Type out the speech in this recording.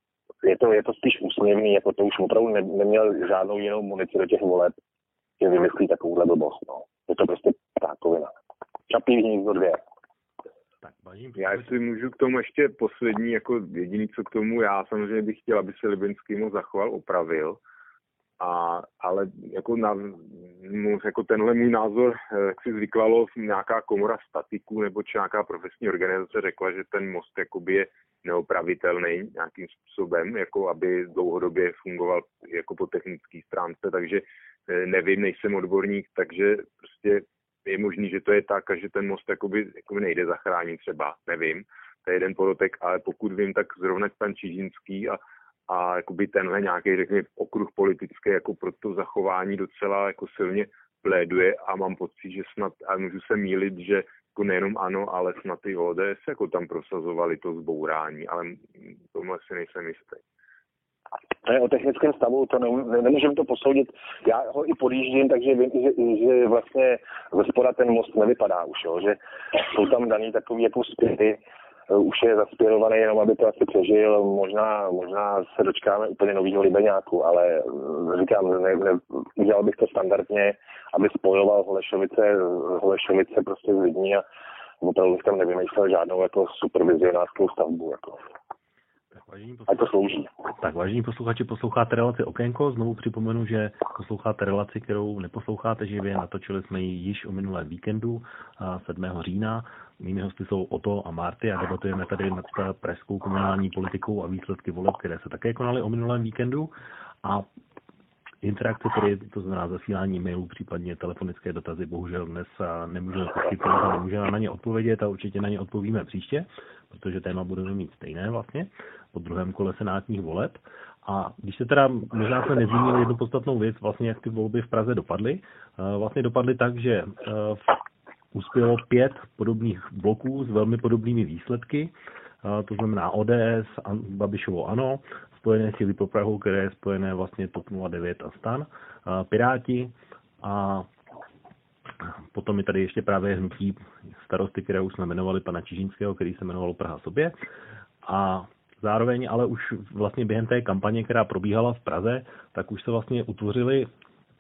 je to, je to spíš úsměvný, jako to už opravdu ne, neměl žádnou jinou munici do těch voleb, že vymyslí takovouhle blbost. No. Je to prostě ptákovina. Čapí hnízdo dvě. Tak, já jestli můžu k tomu ještě poslední, jako jediný, co k tomu, já samozřejmě bych chtěl, aby se Libinský mu zachoval, opravil, a, ale jako, na, jako tenhle můj názor, jak si zvykvalo, nějaká komora statiků nebo či nějaká profesní organizace řekla, že ten most jakoby je neopravitelný nějakým způsobem, jako aby dlouhodobě fungoval jako po technické stránce, takže eh, nevím, nejsem odborník, takže prostě je možný, že to je tak a že ten most jakoby, jakoby nejde zachránit třeba, nevím. To je jeden podotek, ale pokud vím, tak zrovna pan Čižinský a, a jakoby tenhle nějaký, řekněme, okruh politický jako pro to zachování docela jako silně pléduje a mám pocit, že snad, a můžu se mílit, že jako nejenom ano, ale snad i ODS jako tam prosazovali to zbourání, ale tomu asi nejsem jistý. To je o technickém stavu, to ne, nemůžeme to posoudit. Já ho i podjíždím, takže vím, že, že vlastně ze spoda ten most nevypadá už, jo, že jsou tam daný takový jako zpěty, Eh, už je zaspěrovaný jenom, aby to asi přežil. Možná, možná se dočkáme úplně nového Libeňáku, ale eh, říkám, ne, ne, udělal bych to standardně, aby spojoval Holešovice, Holešovice prostě s lidmi a opravdu tam nevymýšlel žádnou jako supervizionářskou stavbu. Jako. Vážení posluchači, to slouží. Tak vážení posluchači, posloucháte relaci Okénko. Znovu připomenu, že posloucháte relaci, kterou neposloucháte živě. Natočili jsme ji již o minulém víkendu 7. října. Mými hosty jsou Oto a Marty a debatujeme tady nad pražskou komunální politikou a výsledky voleb, které se také konaly o minulém víkendu. A interakce, tedy to znamená zasílání mailů, případně telefonické dotazy, bohužel dnes nemůžeme poskytnout a nemůžeme na ně odpovědět a určitě na ně odpovíme příště, protože téma budeme mít stejné vlastně po druhém kole senátních voleb. A když se teda, možná jsme nezmínili jednu podstatnou věc, vlastně jak ty volby v Praze dopadly. Vlastně dopadly tak, že uspělo pět podobných bloků s velmi podobnými výsledky, to znamená ODS, Babišovo ANO, spojené síly pro Prahu, které je spojené vlastně TOP 09 a STAN, Piráti a potom je tady ještě právě hnutí starosty, které už jsme jmenovali pana Čižínského, který se jmenoval Praha sobě. A zároveň ale už vlastně během té kampaně, která probíhala v Praze, tak už se vlastně utvořily